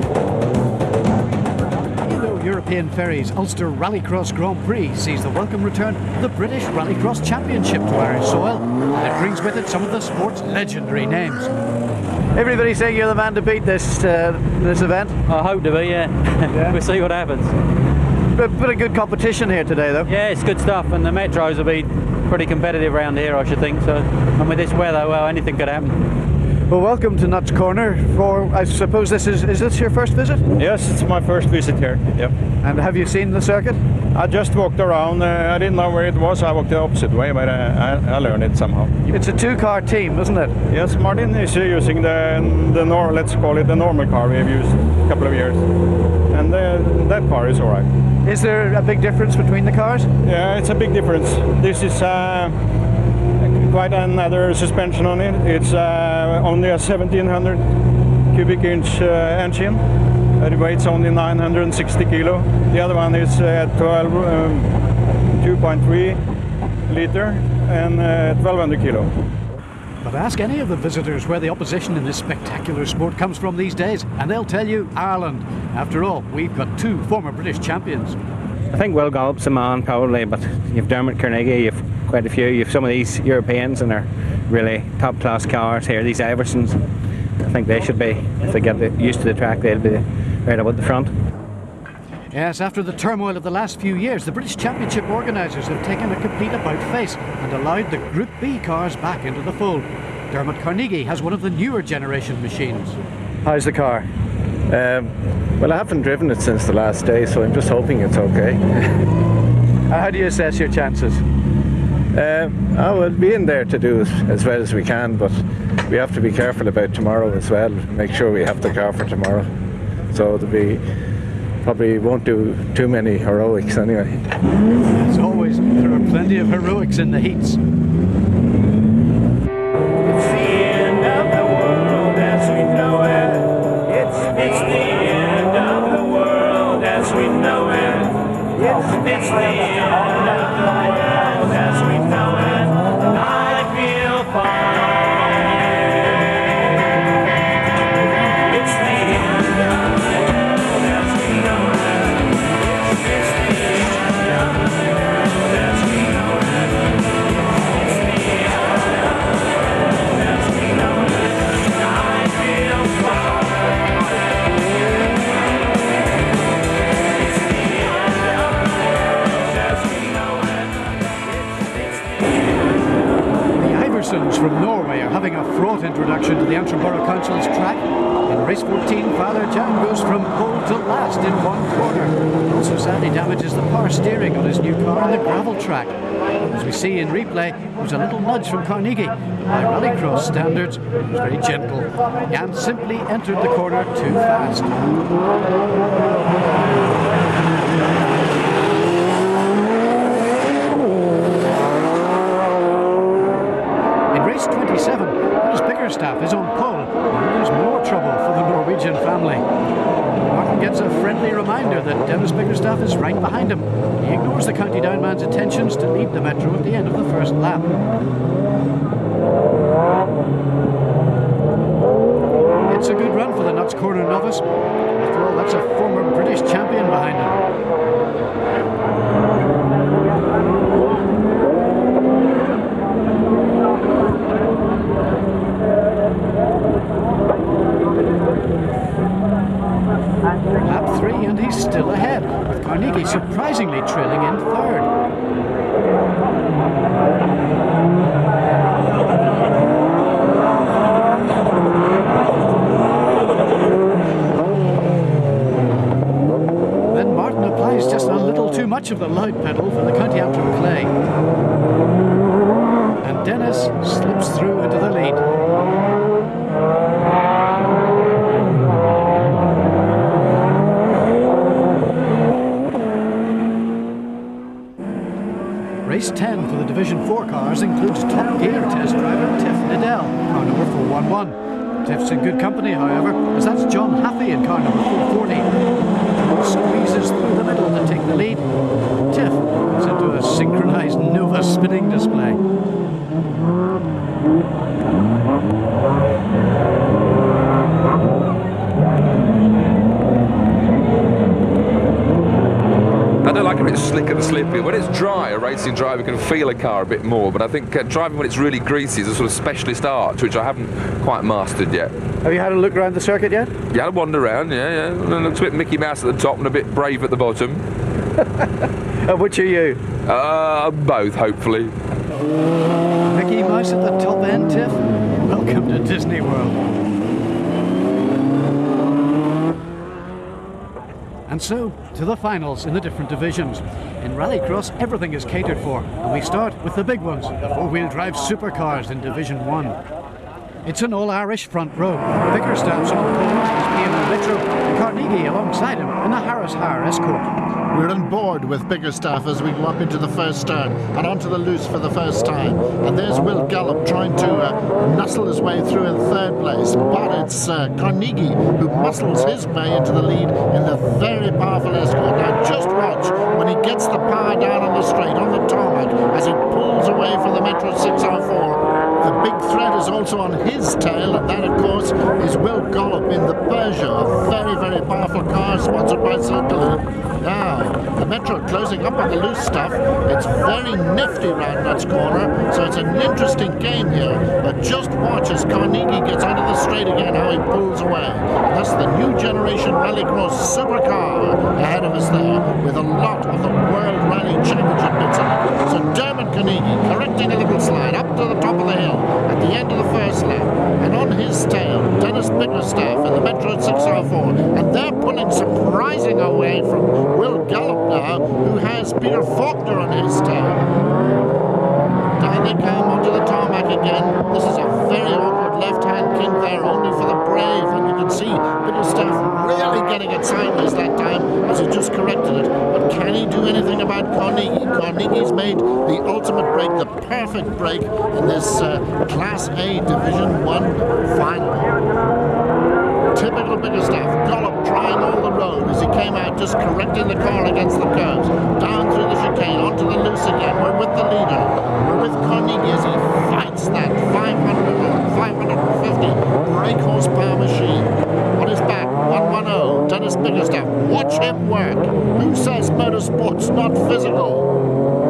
European Ferries Ulster Rallycross Grand Prix sees the welcome return of the British Rallycross Championship to Irish soil. And it brings with it some of the sport's legendary names. Everybody saying you're the man to beat this uh, this event? I hope to be, yeah. yeah. we'll see what happens. But, but a good competition here today, though. Yeah, it's good stuff, and the metros will be pretty competitive around here, I should think. So, and with this weather, well, anything could happen. Well, welcome to Nutts Corner. For I suppose this is is this your first visit? Yes, it's my first visit here. Yep. And have you seen the circuit? I just walked around. Uh, I didn't know where it was. I walked the opposite way, but uh, I, I, learned it somehow. It's a two-car team, isn't it? Yes, Martin is using the the nor let's call it the normal car we've used a couple of years, and uh, that car is all right. Is there a big difference between the cars? Yeah, it's a big difference. This is uh, quite another suspension on it. It's uh, only a 1700 cubic inch uh, engine. It weighs only 960 kilo. The other one is uh, 12, um, 2.3 liter and 1200 kilo. But ask any of the visitors where the opposition in this spectacular sport comes from these days, and they'll tell you Ireland. After all, we've got two former British champions. I think Will Gollop's a man, probably, eh, but you've Dermot Carnegie, you've quite a few. You've some of these Europeans and they're really top class cars here. These Iversens, I think they should be, if they get used to the track, they'll be right up at the front. Yes, after the turmoil of the last few years, the British Championship organisers have taken a complete about face and allowed the Group B cars back into the fold. Dermot Carnegie has one of the newer generation machines. How's the car? Um, well, I haven't driven it since the last day, so I'm just hoping it's okay. How do you assess your chances? Uh, I will be in there to do as well as we can, but we have to be careful about tomorrow as well. Make sure we have the car for tomorrow. So there'll be probably won't do too many heroics anyway. As always, there are plenty of heroics in the heats. It's the from Norway are having a fraught introduction to the Antrim Borough Council's track. In race 14, Father Jan goes from pole to last in one corner. Also sadly damages the power steering on his new car on the gravel track. As we see in replay, it was a little nudge from Carnegie, but by rallycross standards, it was very gentle. Jan simply entered the corner too fast. race 27, Biggerstaff is on pole, and there's more trouble for the Norwegian family. Martin gets a friendly reminder that Dennis Biggerstaff is right behind him. He ignores the County Down man's intentions to lead the Metro at the end of the first lap. It's a good run for the Nutts Corner novice. After all, that's a former British champion behind him. Lap three, still ahead, with Carnegie surprisingly trailing in third. Then Martin applies just a little too much of the loud pedal company, however, as that's John Haffey in car number 440. Squeezes through the middle to take the lead. Tiff is into a synchronised Nova spinning display. I don't like it when it's slick and slippery. When it's dry, a racing driver can feel a car a bit more, but I think uh, driving when it's really greasy is a sort of specialist art, which I haven't quite mastered yet. Have you had a look around the circuit yet? Yeah, I wander around, yeah, yeah. And it looks a bit Mickey Mouse at the top and a bit brave at the bottom. and which are you? Uh, both, hopefully. Mickey Mouse at the top end, Tiff? Welcome to Disney World. And so, to the finals in the different divisions. In Rallycross, everything is catered for, and we start with the big ones, the four-wheel drive supercars in Division 1. It's an all-Irish front row. Biggerstaff's on pole, Metro, and Carnegie alongside him in the Harris Hire Escort. We're on board with Biggerstaff as we go up into the first turn and onto the loose for the first time. And there's Will Gollop trying to uh, nuzzle his way through in third place. But it's uh, Carnegie who muscles his way into the lead in the very powerful escort. Now just watch when he gets the power down on the straight, on the tarmac, as he pulls away from the Metro 6R4. The big threat is also on his tail, and that, of course, is Will Gollop in the Peugeot, a very, very powerful car sponsored by Circular. Now, the Metro closing up on the loose stuff. It's very nifty round Nutts Corner, so it's an interesting game here. But just watch as Carnegie gets onto the straight again, how he pulls away. That's the new generation Rallycross supercar ahead of us there, with a lot of the World Rally Championship bits in it. So Dermot Carnegie correcting a little slide up to the top of the hill at the end of the first lap. And on his tail, Dennis Biggerstaff in the Metro 6R4. And they're pulling surprising away from Gollop now, who has Peter Faulkner on his tail. Down they come onto the tarmac again. This is a very awkward left-hand kink there, only for the brave. And you can see Biggerstaff really getting it sideways that time as he just corrected it. But can he do anything about Carnegie? Carnegie's made the ultimate break, the perfect break in this uh, Class A Division 1 final. Typical Biggerstaff. Gollop trying all the road as he came out, just correcting the car against the curves. Down through the chicane, onto the loose again. We're with the leader. We're with Carnegie as he fights that 500 550 brake horsepower machine. On his back, 110, Dennis Biggerstaff. Watch him work. Who says motorsport's not physical?